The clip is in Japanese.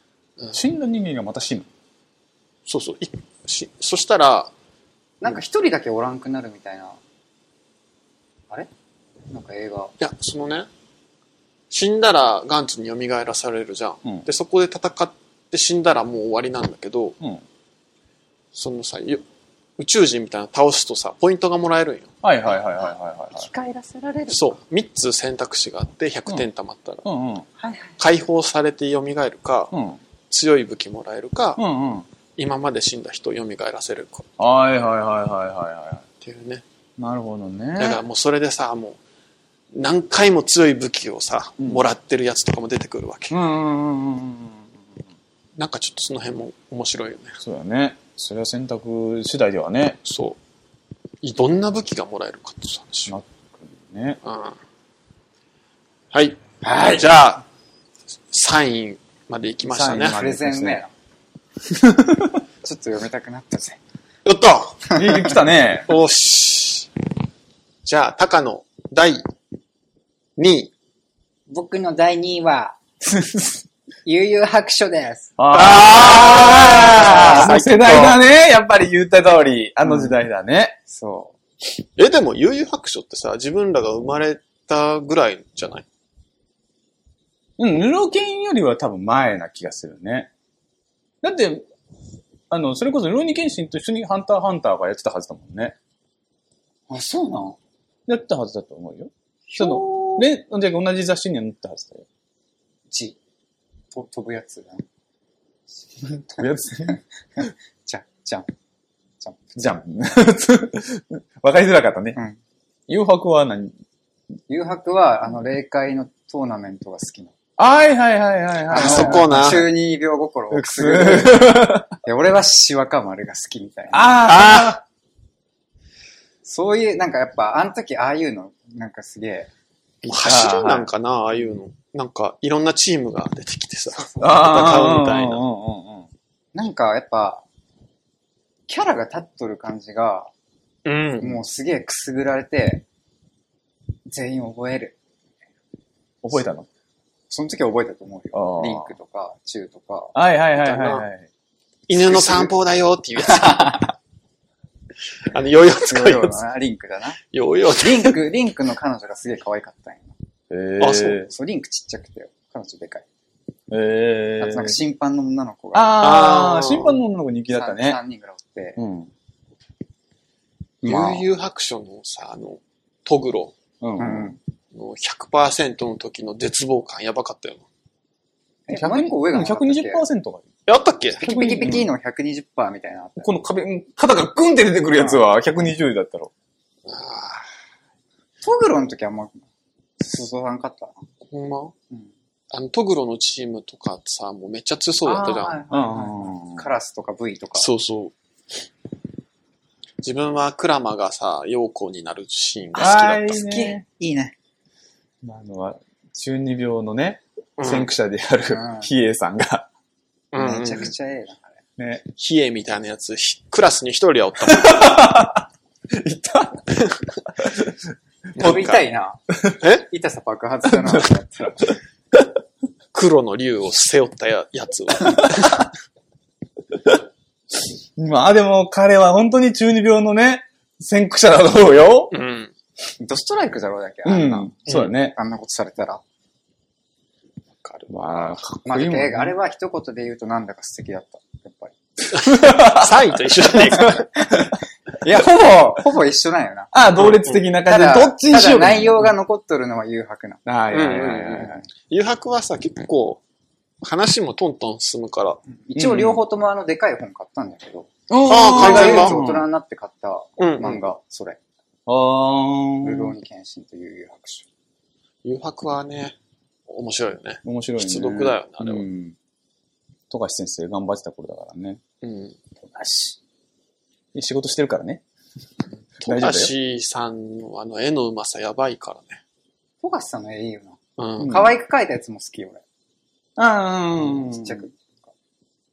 うん死んだ人間がまた死ぬ。そうそう。いしそしたら、なんか一人だけおらんくなるみたいなあれなんか映画いや、そのね、死んだらガンツに蘇らされるじゃん。うんで、そこで戦って死んだらもう終わりなんだけど、うん。そのさ、よ宇宙人みたいなの倒すとさ、ポイントがもらえるんよ。はいはいはいはいはいはいはい。返らせられそう。3つ選択肢があって、100点貯まったら。うんうん。はいはい解放されて蘇るか、うん。強い武器もらえるか、うんうん。今まで死んだ人を蘇らせるかっはいはいはいはいはいはていうね。い。なるほどね。だからもうそれでさ、もう、何回も強い武器をさ、うんもらってるやつとかも出てくるわけ。うんうんうんうんうん。なんかちょっとその辺も面白いよね。そうだね。それは選択次第ではね。そう。いどんな武器がもらえるかって話。うん。なね。はい。はいじゃあ、サインまで行きましたねサイン。まプでレゼ ンねちょっと読めたくなったぜやったえー、来たね。おし。じゃあ、高野第2位。僕の第2位は、 悠々白書です。ああーあ世代だね。やっぱり言った通り。あの時代だね。そえ、でも、悠々白書ってさ、自分らが生まれたぐらいじゃないうん、布犬よりは多分前な気がするね。だって、あの、それこそ、ルーニケンシンと一緒にハンターハンターがやってたはずだもんね。う。あ、そうなのやってたはずだと思うよ。その、ね、で、同じ雑誌には載ったはずだよ。ち。と、飛ぶやつだな。とりあえずねじゃ、じゃん。 じゃん。 わかりづらかったね。うん。誘惑は何悠白は、あの、霊界のトーナメントが好きなの。はいはいはいはいはい。のそこな中二病心をくすぐる。いや、俺はシワカ丸が好きみたいな。ああそういう、なんかやっぱ、あの時ああいうの、なんかすげえ。もう走りなんかな、ああいうの。なんか、いろんなチームが出てきてさ。戦あうみたいなうんうんうんうんなんかやっぱ、キャラが立っとる感じが、うん。もうすげえくすぐられて、全員覚える。覚えたのその時は覚えたと思うあよ。ーリンクとか、チューとか。はいはいはいはいはい。犬の散歩だよって いうやつ。あの、ヨーヨー使うヨーヨやーつ。だな、リンクだな。ヨーヨーリンク、 リンクの彼女がすげえ可愛かったんよ。えあそうそう、リンクちっちゃくて、彼女でかい。えあとなんか審判の女の子が、あああ、ー審判の女の子人気だったね。 3人ぐらいおって、うん。まあ悠々白書のさ、あの、トグロうん。うん。の100%の時の絶望感やばかったよえ、もう一個上がなかったっけ ?120% が。な。やったっけピキピキピキの120%みたいなのあったよ。この壁、うん肩がグンって出てくるやつは120だったろ。ああ、トグロの時はあんま、想像さんかったな。ほんまうん。あの、トグロのチームとかさ、もうめっちゃ強そうだったじゃん。あーはいはいはいカラスとか V とか。そうそう。自分はクラマがさ、陽光になるシーンが好きだっ好た。好き。いいね。あのは、中二病のね、うん先駆者であるうん比叡さんが、うんめちゃくちゃええな、あれ。ね、ヒエみたいなやつ、ひクラスに一人はおったもん。 いたなんか 飛びたいな。え痛さ爆発だな、と思ったら。黒の竜を背負ったややつは。まあでも彼は本当に中二病のね、先駆者だろうよ。うん。ドストライクだろうだけど、うあんな、ん。そうだね。あんなことされたら。まあ、かっまあ、こいいもん、だけあれは一言で言うとなんだか素敵だった。やっぱり。サイと一緒じゃねえか。いや、ほぼ、ほぼ一緒なんよな。ああ、同列的なた感じだ、で、どっちにしようただ内容が。が残っとるのは誘白な。はいはいはういんはい。誘白はさ、結構、話もトントン進むから。一応両方ともあの、でかい本買ったんだけど、あ海海外外唯版一大人になって買ったうん漫画、それ。あールローニケンシンという誘白書。誘白はね、面白いよね。面白いね。出読だよね、あれは。うん。富樫先生頑張ってた頃だからね。うん。なし。仕事してるからね。富大丈夫だよ樫さんのあの絵のうまさやばいからね。富樫さんの絵いいよな。うん。可愛く描いたやつも好き、俺。あちっちゃく。く。